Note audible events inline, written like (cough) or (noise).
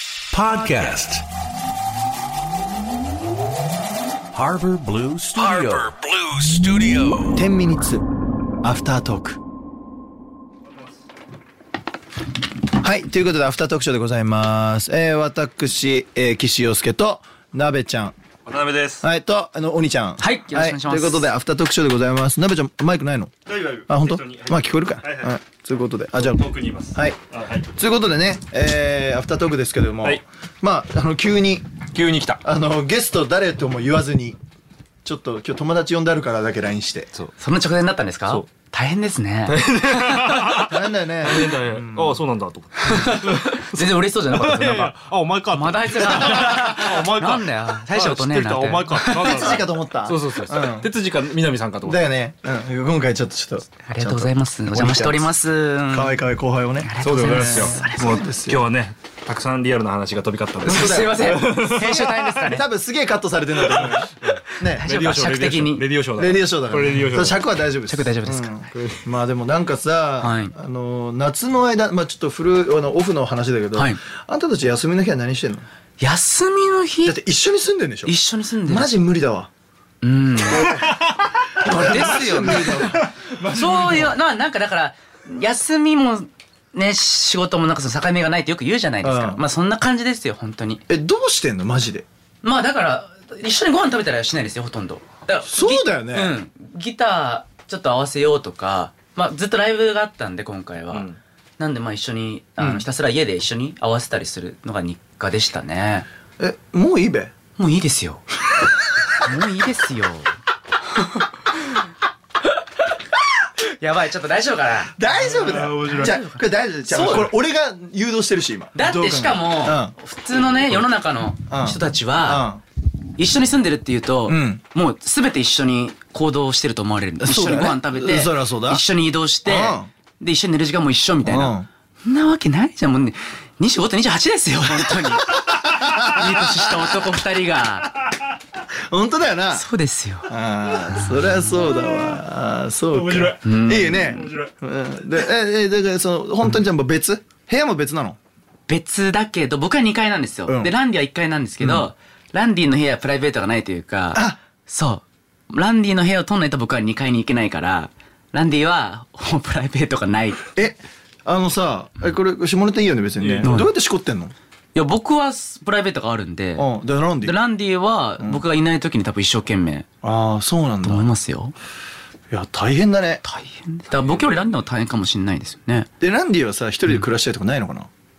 Podcast Harbor Blue Studio 10ミニッツアフタートークはいということでアフタートークショーでございますえー、私、えー、岸洋介と鍋ちゃん渡辺です。はいとあの鬼ちゃんはいよろしくお願いしますということでアフタートークショーでございます鍋ちゃんマイクないの大丈夫あ本当適当にまあ聞こえるかはいはいうんということであじゃあ遠くにいます。はいあはい。ということでねえー、アフタートークですけども、はいまああの急に急に来 (laughs) た。あのゲスト誰とも言わずにちょっと今日友達呼んであるからだけ LINE してその直前だったんですかう大変ですね。大変だよねああ、そうなんだと思っ全然嬉しそうじゃなかったて。いですやないんやか。あ、お前か。ま (laughs) だあいつが。あ、お前か。なんだよ大したことねえなあ知ってる人はお前か。哲司かと思ったそうそうそう。哲司か南さんかと思っだた。よね、うん、今回ちょっとちょっとありがとうござい (laughs) ます。お邪魔しております。可愛い可愛い後輩をねそうでございますよありが。もう今日はね、たくさんリアルな話が飛び交ったんです。すいません。編集大変ですかね。多分すげえカットされてるんだと思う (laughs) ね大レ丈ディオ夫ショー尺的に。レディオショーだ。レディオショーだから、これレディオショーそうだ尺は大丈夫です尺大丈夫ですかうんまあでもなんかさ、はいあの夏の間まあちょっと古いあのオフの話だけど、はいあんたたち休みの日は何してんのだ休みの日って一緒に住んでんでしょ一緒に住んでるマジ無理だわ (laughs) うん。ですよね。そういう、ななんかだから、休みも、ね、仕事もなんかその境目がないってよく言うじゃないですか。うんまあそんな感じですよ、本当に。 (laughs) えどうしてんのマジでまあだから一緒にご飯食べたりはしないですよほとんどだからそうだよねギうん、ギターちょっと合わせようとか、まあ、ずっとライブがあったんで今回は、うんなんでまあ一緒にあうんのひたすら家で一緒に合わせたりするのが日課でしたねえもういいべもういいですよもういいですよ (laughs) やばいちょっと大丈夫かな大丈夫だよじゃあこれ大丈夫じゃあそうこれ俺が誘導してるし今だっどうて考えしかも、普通のね世の中の人たちは、うん一緒に住んでるっていうと、うんもう全て一緒に行動してると思われるんだ一そうだ緒にねご飯食べて、そりゃそうだ一緒に移動して、で一緒に寝る時間も一緒みたいな、そんなわけないじゃんもうね25と28ですよ本当に (laughs) いい年した男2人が本当だよなそうですよああそりゃそうだわあーそうか面白いいいよね面白いうんでええだからその本当にじゃあもう別部屋も別なの別だけど僕は2階なんですよ、うんでランディは1階なんですけど、ランディの部屋はプライベートがないというあかそうランディの部屋を取んないと僕は2階に行けないからランディはもうプライベートがないえあのさえこれ下ネタいいよね別にいねいどうやってしこってんのいや僕はプライベートがあるんで、うんでなんででランディは僕がいない時に多分一生懸命ああそうなんだと思いますよ、いや大変だね大変だから僕よりランディの方が大変かもしれないですよねでランディはさ一人で暮らしたいとかないのかな